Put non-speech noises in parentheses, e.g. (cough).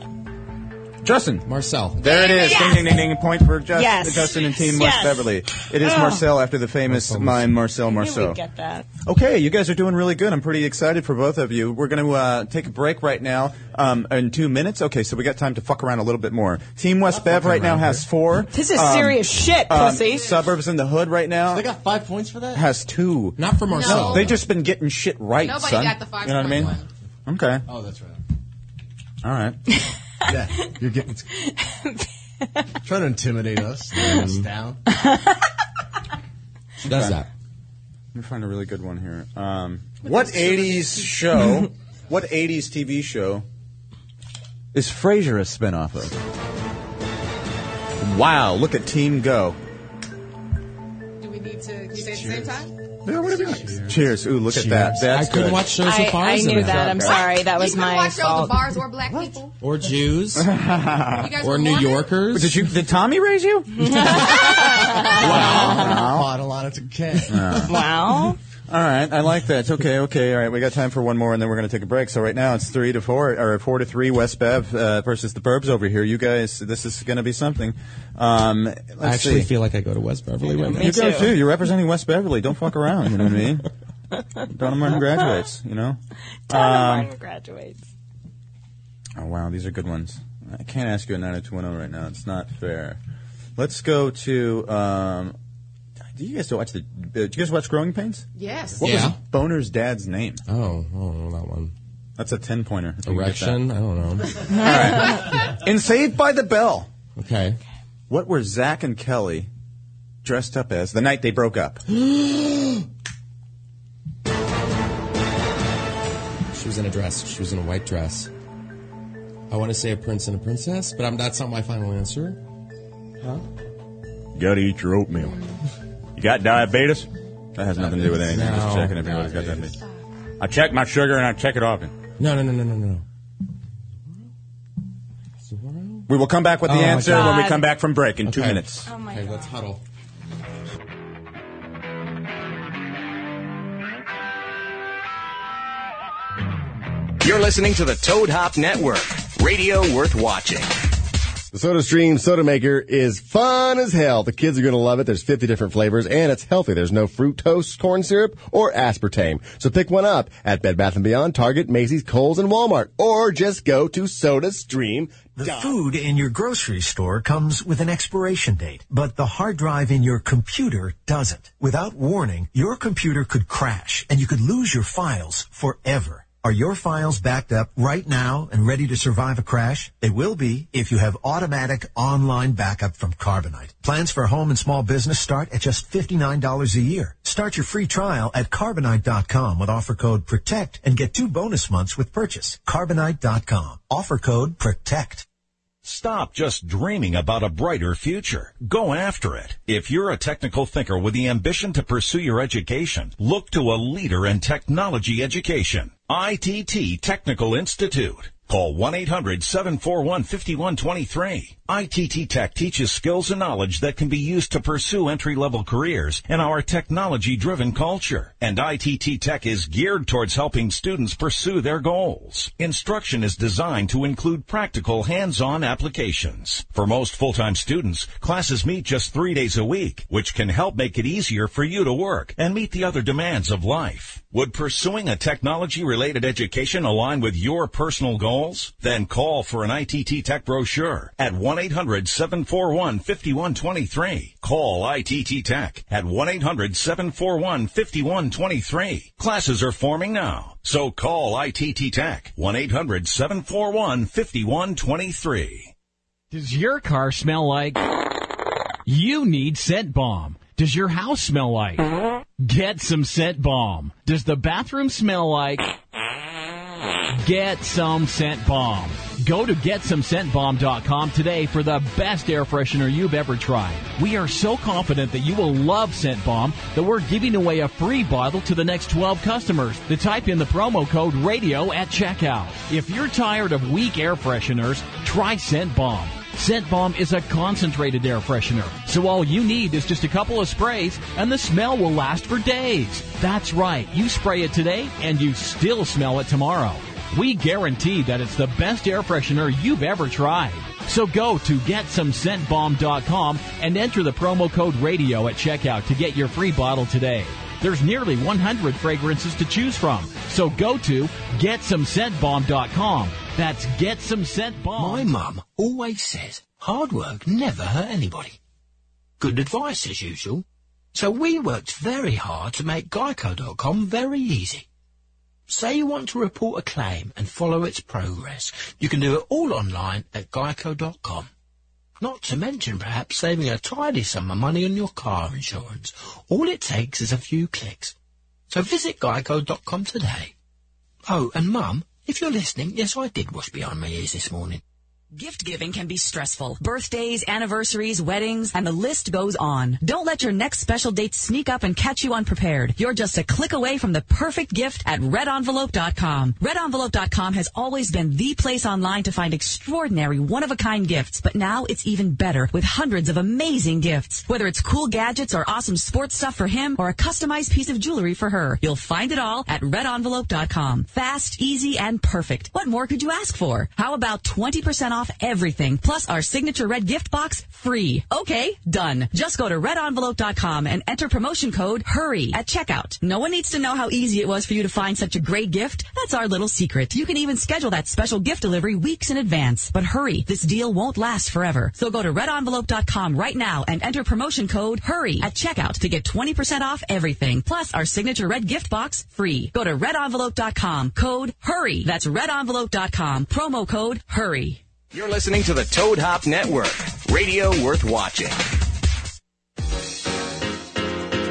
Justin. Marcel. There it is. Yes. Ding ding ding ding. Point for Justin, Yes. Justin and Team Yes. West Beverly. It is Ugh. Marcel after the famous mime Marcel Maybe Marceau. we get that. Okay, you guys are doing really good. I'm pretty excited for both of you. We're going to uh, take a break right now um, in two minutes. Okay, so we got time to fuck around a little bit more. Team West Bev right now has four. This is Um, serious shit, um, pussy. Suburbs in the Hood right now They got five points for that? has two. Not for Marcel. No, they just been getting shit right, Nobody son. got the five You know what I mean? point Okay. Oh, that's right. All right. Yeah, you're getting. trying to intimidate us, (laughs) Um, (laughs) let us down. She does that. Let me find a really good one here. Um, what 80s show, what 80s TV show is Frasier a spinoff of? Wow, look at Team Go. do we need to say it at the same time? Yeah, what have you got? Cheers. Ooh, look at that. That's I couldn't good. watch shows I, with I bars in knew it. that. I'm sorry. That was you can my watch shows fault. with bars or black people. (gasps) Or Jews. (laughs) You guys or were New Mormon? Yorkers. Did you? Did Tommy raise (laughs) you? Bottle on it to cat. (laughs) Wow. All right, I like that. Okay, okay. All right, we got time for one more, and then we're going to take a break. So right now it's three to four, or four to three. West Bev uh, versus the Burbs over here. You guys, this is going to be something. Um, let's I actually see. feel like I go to West Beverly right now. (laughs) you go too. You're representing West Beverly. Don't fuck around. You know what I mean? Donna Martin graduates, you know? Donna Um, Martin graduates. Oh wow, these are good ones. I can't ask you a 90210 right now. It's not fair. Let's go to. Um, do you guys still watch the? Uh, do you guys watch Growing Pains? Yes. What Yeah. was Boner's dad's name? Oh, I don't know that one. That's a ten pointer. Erection? I don't know. (laughs) All right. In Saved by the Bell. Okay. What were Zach and Kelly dressed up as the night they broke up? She was in a dress. She was in a white dress. (gasps) I want to say a prince and a princess, but I'm, that's not my final answer. Huh? Gotta eat your oatmeal. You got diabetes? That has nothing to do with anything. I'm just No, checking if anybody's got that. I check my sugar and I check it often. No, no, no, no, no, no. We will come back with the Oh, my answer when we God. come back from break in two Okay. minutes. Oh my okay, let's huddle. You're listening to the Toad Hop Network, radio worth watching. The SodaStream Soda Maker is fun as hell. The kids are going to love it. There's 50 different flavors and it's healthy. There's no fructose, corn syrup, or aspartame. So pick one up at Bed Bath & Beyond, Target, Macy's, Kohl's, and Walmart. Or just go to SodaStream. The food in your grocery store comes with an expiration date, but the hard drive in your computer doesn't. Without warning, your computer could crash and you could lose your files forever. Are your files backed up right now and ready to survive a crash? They will be if you have automatic online backup from Carbonite. Plans for home and small business start at just $59 a year. Start your free trial at carbonite.com with offer code PROTECT and get two bonus months with purchase. Carbonite.com. Offer code PROTECT. Stop just dreaming about a brighter future. Go after it. If you're a technical thinker with the ambition to pursue your education, look to a leader in technology education. ITT Technical Institute. Call 1-800-741-5123. ITT Tech teaches skills and knowledge that can be used to pursue entry-level careers in our technology-driven culture. And ITT Tech is geared towards helping students pursue their goals. Instruction is designed to include practical hands-on applications. For most full-time students, classes meet just three days a week, which can help make it easier for you to work and meet the other demands of life. Would pursuing a technology-related education align with your personal goals? Then call for an ITT Tech brochure at 1-800-741-5123. Call ITT Tech at 1-800-741-5123. Classes are forming now, so call ITT Tech 1-800-741-5123. Does your car smell like? You need scent bomb. Does your house smell like? Get some scent bomb. Does the bathroom smell like? Get some scent bomb. Go to getsomescentbomb.com today for the best air freshener you've ever tried. We are so confident that you will love Scent Bomb that we're giving away a free bottle to the next 12 customers that type in the promo code radio at checkout. If you're tired of weak air fresheners, try Scent Bomb. Scent Bomb is a concentrated air freshener, so all you need is just a couple of sprays and the smell will last for days. That's right, you spray it today and you still smell it tomorrow. We guarantee that it's the best air freshener you've ever tried. So go to getsomescentbomb.com and enter the promo code radio at checkout to get your free bottle today. There's nearly 100 fragrances to choose from. So go to getsomescentbomb.com. That's getsomescentbomb. My mum always says hard work never hurt anybody. Good advice as usual. So we worked very hard to make Geico.com very easy. Say you want to report a claim and follow its progress. You can do it all online at Geico.com. Not to mention perhaps saving a tidy sum of money on your car insurance. All it takes is a few clicks. So visit Geico.com today. Oh, and Mum, if you're listening, yes, I did wash behind my ears this morning. Gift giving can be stressful. Birthdays, anniversaries, weddings, and the list goes on. Don't let your next special date sneak up and catch you unprepared. You're just a click away from the perfect gift at redenvelope.com. Redenvelope.com has always been the place online to find extraordinary, one-of-a-kind gifts, but now it's even better with hundreds of amazing gifts. Whether it's cool gadgets or awesome sports stuff for him or a customized piece of jewelry for her, you'll find it all at redenvelope.com. Fast, easy, and perfect. What more could you ask for? How about 20% off off everything, plus our signature red gift box free. Okay, done. Just go to redenvelope.com and enter promotion code HURRY at checkout. No one needs to know how easy it was for you to find such a great gift. That's our little secret. You can even schedule that special gift delivery weeks in advance. But hurry, this deal won't last forever. So go to redenvelope.com right now and enter promotion code HURRY at checkout to get 20% off everything, plus our signature red gift box free. Go to redenvelope.com, code HURRY. That's redenvelope.com, promo code HURRY. You're listening to the Toad Hop Network, radio worth watching.